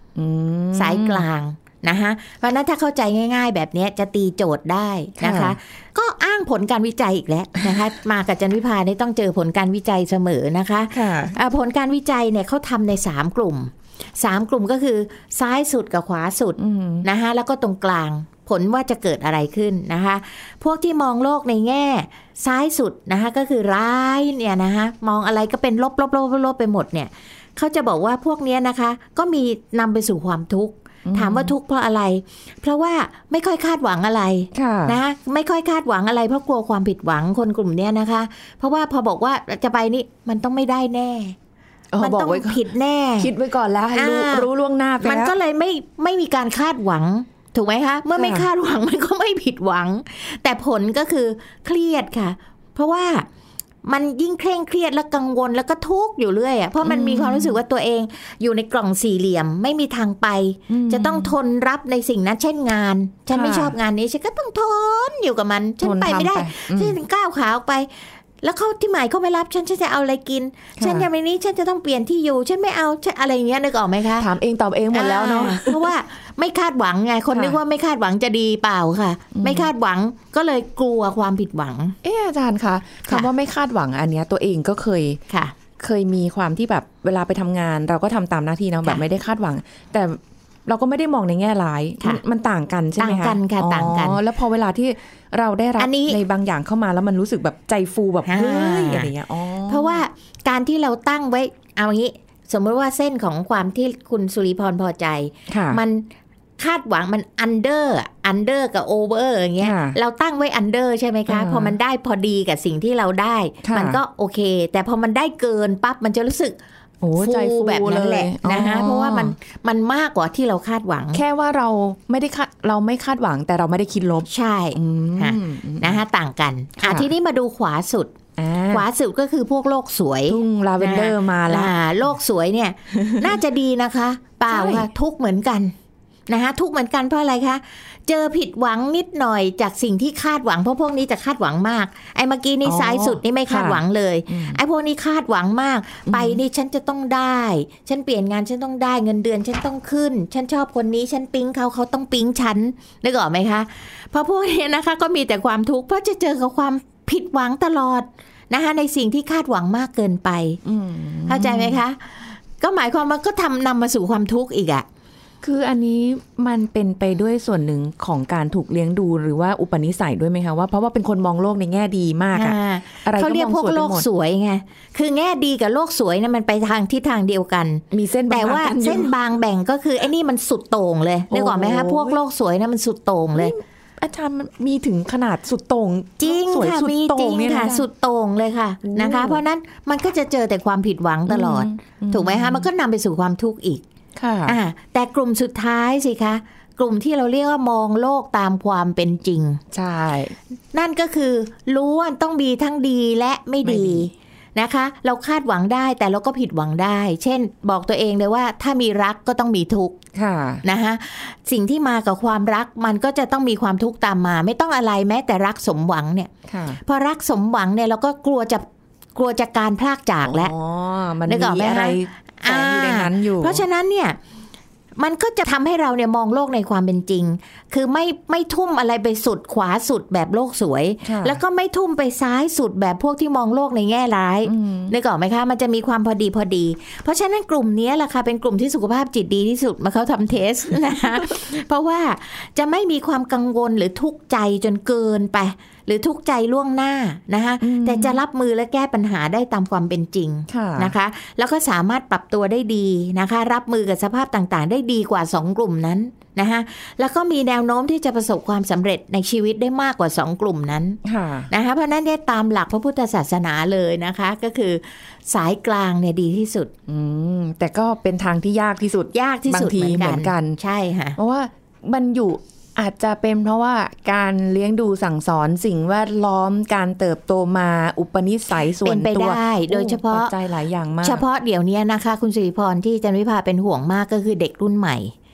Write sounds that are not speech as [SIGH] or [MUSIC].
อืม สายกลางนะคะเพราะฉะนั้นถ้าเข้าใจง่าย ๆ แบบเนี้ยจะตีโจทย์ได้นะคะ ค่ะ ก็อ้างผลการวิจัยอีกแล้วนะคะ [LAUGHS] มากับจันวิพาเนี่ยต้องเจอผลการวิจัยเสมอนะคะ ค่ะ อ่าผลการวิจัยเนี่ยเขาทำใน 3 กลุ่ม 3 กลุ่มก็คือซ้ายสุดกับขวาสุด อืม นะคะแล้วก็ตรงกลางผลว่าจะเกิดอะไรขึ้นนะคะ พวกที่มองโลกในแง่ซ้ายสุดนะคะก็คือร้ายเนี่ยนะคะมองอะไรก็เป็นลบลบลบลบลบไปหมดเนี่ย เขาจะบอกว่าพวกเนี้ยนะคะ ก็มีนำไปสู่ความทุกข์ ถามว่าทุกข์เพราะอะไร เพราะว่าไม่ค่อยคาดหวังอะไร ค่ะ นะไม่ค่อยคาดหวังอะไรเพราะกลัวความผิดหวังคนกลุ่มเนี้ยนะคะ เพราะว่าพอบอกว่าจะไปนี่มันต้องไม่ได้แน่ อ๋อ มั บอ ต้อก ง ไว้ก่อน ผิดแน่ คิดไว้ก่อนแล้วให้รู้ อ่า รู้ล่วงหน้าไป มัน แล้ว ก็เลยไม่ไม่มีการคาดหวัง ถูกไหมคะ เมื่อไม่ ค่ะ คาดหวัง [LAUGHS] มันก็ไม่ผิดหวัง แต่ผลก็คือเครียดค่ะ เพราะว่ามันยิ่งเคร่งเครียดและกังวลแล้วก็ทุกข์อยู่เรื่อยอะเพราะมันมีความรู้สึกว่าตัวเองอยู่ในกล่องสี่เหลี่ยมไม่มีทางไป ม จะต้องทนรับในสิ่งนั้นเช่นงาน ฉัน ค่ะ ไม่ชอบงานนี้ฉันก็ต้องทนอยู่กับมัน ฉัน ทน ไปไม่ได้ ทำไปอืม ฉันก้าวขาออกไป แล้วเขาที่หมายเขาไม่รับฉันฉันจะเอาอะไรกิน ค่ะ ฉันยังไม่นี้ฉันจะต้องเปลี่ยนที่อยู่ ฉันไม่เอาฉันอะไรอย่างเงี้ยนึกออกไหมคะ ถามเองตอบเองหมดแล้วเนาะ อ่เพราะว่าไม่คาดหวังไง คน ค่ะ นึกว่าไม่คาดหวังจะดีเปล่าค่ะ ไม่คาดหวังก็เลยกลัวความผิดหวัง เอออาจารย์คะ ค่ะ คำว่าไม่คาดหวังอันเนี้ยตัวเองก็เคย ค่ะ เคยมีความที่แบบเวลาไปทำงาน เราก็ทำตามหน้าที่เนาะ ค่ะ แบบไม่ได้คาดหวัง แต่เราก็ไม่ได้มองในแง่ร้าย ค่ะ มันมันต่างกันใช่ไหมคะ ต่างกันค่ะ อ๋อ ต่างกัน แล้วพอเวลาที่เราได้รับ อันนี้ ในบางอย่างเข้ามาแล้วมันรู้สึกแบบใจฟูแบบ อ่า เฮ้ยอะไรเงี้ยอ๋อ เพราะว่าการที่เราตั้งไว้เอาอย่างนี้ สมมติว่าเส้นของความที่คุณสุริพรพอใจ ค่ะ มันคาดหวังมัน under อะ under กับ over อย่างเงี้ย ค่ะ เราตั้งไว้ under ใช่ไหมคะ อ่า พอมันได้พอดีกับสิ่งที่เราได้ ค่ะ มัก็โอเค แต่พอมันได้เกินปั๊บมันจะรู้สึก โอ้ใจฟู แบบนั้นแหละ เลย นะคะ อ๋อ เพราะว่ามันมันมากกว่าที่เราคาดหวัง แค่ว่าเราไม่ได้คาดเราไม่คาดหวัง แต่เราไม่ได้คิดลบ ใช่ อืม นะคะต่างกันอ่ะ ค่ะ ทีนี้มาดูขวาสุด อ่า ขวาสุดก็คือพวกโลกสวย ทุ่งลาเวนเดอร์มาแล้ว อ่าโลกสวย [LAUGHS] เนี่ย น่าจะดีนะคะ เปล่า ใช่ ค่ะทุกข์เหมือนกันนะคะทุกข์เหมือนกันเพราะอะไรคะเจอผิดหวังนิดหน่อยจากสิ่งที่คาดหวังเพราะพวกนี้จะคาดหวังมาก ไอ้เมื่อกี้นี่ซ้ายสุดนี่ไม่คาดหวังเลยไอ้พวกนี้คาดหวังมาก ไปนี่ฉันจะต้องได้ ฉันเปลี่ยนงานฉันต้องได้เงินเดือนฉันต้องขึ้น ฉันชอบคนนี้ฉันปิ๊งเขาเขาต้องปิ๊งฉันนึกออกไหมคะเพราะพวกเนี้ยนะคะก็มีแต่ความทุกข์เพราะจะเจอกับความผิดหวังตลอดนะคะในสิ่งที่คาดหวังมากเกินไป อืม เข้าใจไหมคะ ก็หมายความว่าก็ทำนำมาสู่ความทุกข์อีกอะ คืออันนี้มันเป็นไปด้วยส่วนหนึ่งของการถูกเลี้ยงดูหรือว่าอุปนิสัยด้วยไหมคะว่าเพราะว่าเป็นคนมองโลกในแง่ดีมากอะ อ่า อะไร เขาเรียกพวก มอง โล ส่น ก ไปหมด สวยไงคือแง่ดีกับโลกสวยเนี่ยมันไปทางทิศทางเดียวกัน มีเส้นบ แต่ งๆ ว่า กันอยู่ เส้นบางแบ่งก็คือไอ้นี่มันสุดโต่งเลยนึกออกไหมคะ โอ้ย พวกโลกสวยเนี่ยมันสุดโต่งเลย อาจารย์มันมีถึงขนาดสุดโต่ง จริง สวย ค่ะ สุด มี โต่ จริ ง ง เนี่ยน ค่ะ สุดโต่งเลยค่ะนะคะ เพราะนั้นมันก็จะเจอแต่ความผิดหวังตลอด อื ถูกไหมคะมันก็นำไปสู่ความทุกข์อีก ค่ะ อ่าแต่กลุ่มสุดท้ายสิคะ กลุ่มที่เราเรียกว่ามองโลกตามความเป็นจริง ใช่ นั่นก็คือรู้ว่าต้องมีทั้งดีและไม่ ไม่ ดี ดี นะคะ เราคาดหวังได้แต่เราก็ผิดหวังได้ เช่น บอกตัวเองเลยว่าถ้ามีรักก็ต้องมีทุกข์ ค่ะ นะคะสิ่งที่มากับความรักมันก็จะต้องมีความทุกข์ตามมา ไม่ต้องอะไรแม้แต่รักสมหวังเนี่ย ค่ะ พอรักสมหวังเนี่ยเราก็กลัวจะกลัวจากการพลากจากแล้ว อ๋อมัน นึกออกไหม มี คะ อะไรแฝงอยู่ในนั้นอยู่ เพราะฉะนั้นเนี่ยมันก็จะทำให้เราเนี่ยมองโลกในความเป็นจริง คือไม่ไม่ทุ่มอะไรไปสุดขวาสุดแบบโลกสวย ค่ะ แล้วก็ไม่ทุ่มไปซ้ายสุดแบบพวกที่มองโลกในแง่ร้าย อืม นึกออกไหมคะ มันจะมีความพอดีพอดี เพราะฉะนั้นกลุ่มเนี้ยแหละค่ะเป็นกลุ่มที่สุขภาพจิตดีที่สุดมาเขาทำเทส [LAUGHS] นะคะ เพราะว่าจะไม่มีความกังวลหรือทุกข์ใจจนเกินไป หรือทุกข์ใจล่วงหน้านะคะแต่จะรับมือและแก้ปัญหาได้ตามความเป็นจริง ค่ะ นะคะแล้วก็สามารถปรับตัวได้ดีนะคะ รับมือกับสภาพต่างๆ ได้ดีกว่า 2 กลุ่มนั้นนะคะแล้วก็มีแนวโน้มที่จะประสบความสำเร็จในชีวิตได้มากกว่า 2 กลุ่มนั้น ค่ะ นะคะเพราะฉะนั้นเนี่ยตามหลักพระพุทธศาสนาเลยนะคะ ก็คือสายกลางเนี่ยดีที่สุด อืมแต่ก็เป็นทางที่ยากที่สุด ยากที่สุด บางทีเหมือนกัน ใช่ค่ะ เพราะว่ามันอยู่อาจจะเป็นเพราะว่าการเลี้ยงดูสั่งสอนสิ่งแวดล้อมการเติบโตมาอุปนิสัยส่วน เป็นไป ตัว ได้โดยเฉพาะ ปัจจัยหลายอย่างมาก เฉพาะเดี๋ยวเนี้ยนะคะ คุณสิริพรที่จันวิภาเป็นห่วงมากก็คือเด็กรุ่นใหม่